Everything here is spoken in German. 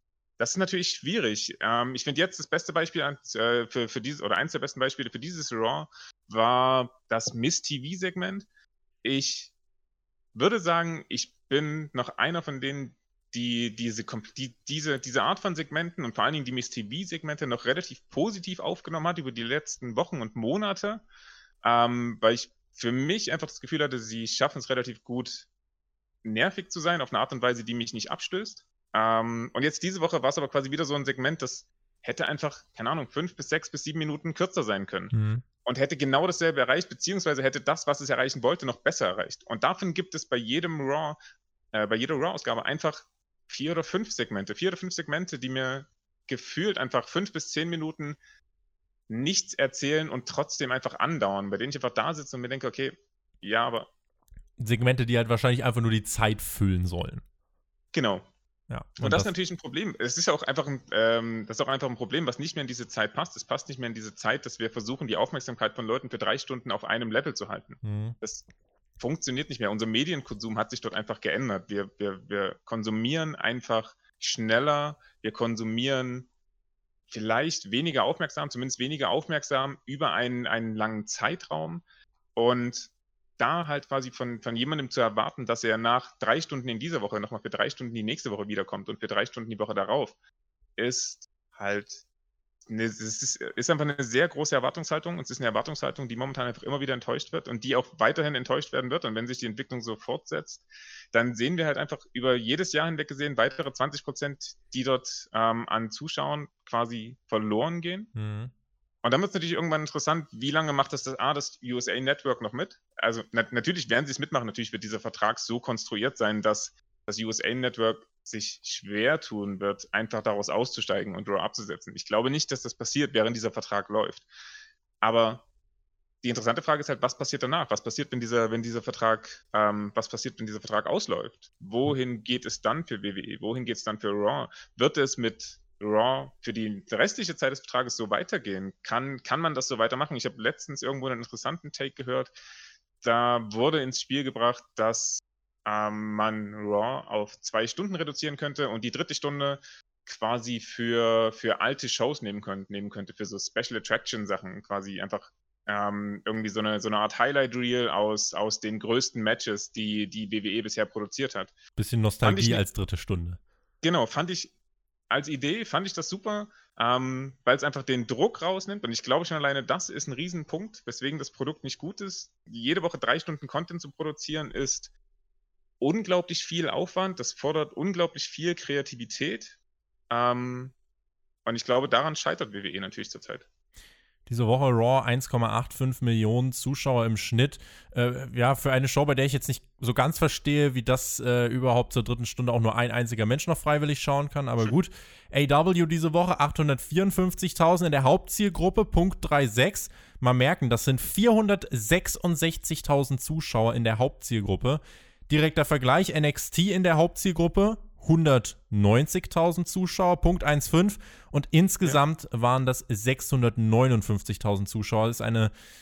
das ist natürlich schwierig. Ähm, ich finde jetzt das beste Beispiel äh, für, für dieses, oder eins der besten Beispiele für dieses Raw war das Miss TV-Segment. Ich würde sagen, ich bin noch einer von denen, die diese, die, diese, diese Art von Segmenten und vor allen Dingen die Miss TV-Segmente noch relativ positiv aufgenommen hat über die letzten Wochen und Monate, ähm, weil ich für mich einfach das Gefühl hatte, sie schaffen es relativ gut, nervig zu sein, auf eine Art und Weise, die mich nicht abstößt. Ähm, und jetzt diese Woche war es aber quasi wieder so ein Segment, das hätte einfach, keine Ahnung, fünf bis sechs bis sieben Minuten kürzer sein können. Mhm. Und hätte genau dasselbe erreicht, beziehungsweise hätte das, was es erreichen wollte, noch besser erreicht. Und davon gibt es bei jedem Raw äh, bei jeder Raw-Ausgabe einfach vier oder fünf Segmente, vier oder fünf Segmente, die mir gefühlt einfach fünf bis zehn Minuten nichts erzählen und trotzdem einfach andauern, bei denen ich einfach da sitze und mir denke, okay, ja, aber. Segmente, die halt wahrscheinlich einfach nur die Zeit füllen sollen. Genau. Ja, und, und das, das, ist natürlich ein Problem. Es ist ja auch einfach ein, ähm, das ist auch einfach ein Problem, was nicht mehr in diese Zeit passt. Es passt nicht mehr in diese Zeit, dass wir versuchen, die Aufmerksamkeit von Leuten für drei Stunden auf einem Level zu halten. Mhm. Das funktioniert nicht mehr. Unser Medienkonsum hat sich dort einfach geändert. Wir, wir, wir konsumieren einfach schneller, wir konsumieren vielleicht weniger aufmerksam, zumindest weniger aufmerksam über einen, einen langen Zeitraum. Und da halt quasi von, von jemandem zu erwarten, dass er nach drei Stunden in dieser Woche nochmal für drei Stunden die nächste Woche wiederkommt und für drei Stunden die Woche darauf, ist halt eine, es ist, ist, einfach eine sehr große Erwartungshaltung und es ist eine Erwartungshaltung, die momentan einfach immer wieder enttäuscht wird und die auch weiterhin enttäuscht werden wird. Und wenn sich die Entwicklung so fortsetzt, dann sehen wir halt einfach über jedes Jahr hinweg gesehen weitere 20 Prozent, die dort ähm, an Zuschauern quasi verloren gehen. Mhm. Und dann wird es natürlich irgendwann interessant, wie lange macht das das, ah, das USA Network noch mit? Also na natürlich werden sie es mitmachen, natürlich wird dieser Vertrag so konstruiert sein, dass das USA Network sich schwer tun wird, einfach daraus auszusteigen und Raw abzusetzen. Ich glaube nicht, dass das passiert, während dieser Vertrag läuft. Aber die interessante Frage ist halt, was passiert danach? Was passiert, wenn dieser, wenn dieser Vertrag, ähm, was passiert, wenn dieser Vertrag ausläuft? Wohin geht es dann für WWE? Wohin geht es dann für Raw? Wird es mit Raw für die restliche Zeit des Vertrages so weitergehen? Kann, kann man das so weitermachen? Ich habe letztens irgendwo einen interessanten Take gehört. Da wurde ins Spiel gebracht, dass ähm, man Raw auf zwei Stunden reduzieren könnte und die dritte Stunde quasi für, für alte Shows nehmen, könnt, nehmen könnte, für so Special Attraction Sachen, quasi einfach ähm, irgendwie so eine, so eine Art Highlight Reel aus, aus den größten Matches, die die WWE bisher produziert hat. Bisschen Nostalgie als dritte Stunde. Genau, fand ich als Idee, fand ich das super, ähm, weil es einfach den Druck rausnimmt und ich glaube schon alleine das ist ein Riesenpunkt, weswegen das Produkt nicht gut ist. Jede Woche drei Stunden Content zu produzieren ist unglaublich viel Aufwand, das fordert unglaublich viel Kreativität. Ähm, und ich glaube, daran scheitert WWE natürlich zurzeit. Diese Woche Raw 1,85 Millionen Zuschauer im Schnitt. Äh, ja, für eine Show, bei der ich jetzt nicht so ganz verstehe, wie das äh, überhaupt zur dritten Stunde auch nur ein einziger Mensch noch freiwillig schauen kann. Aber gut. AW diese Woche 854.000 in der Hauptzielgruppe, Punkt 36. Mal merken, das sind 466.000 Zuschauer in der Hauptzielgruppe. Direkter Vergleich, NXT in der Hauptzielgruppe 190.000 Zuschauer, Punkt 1,5 und insgesamt ja. waren das 659.000 Zuschauer. Das ist eine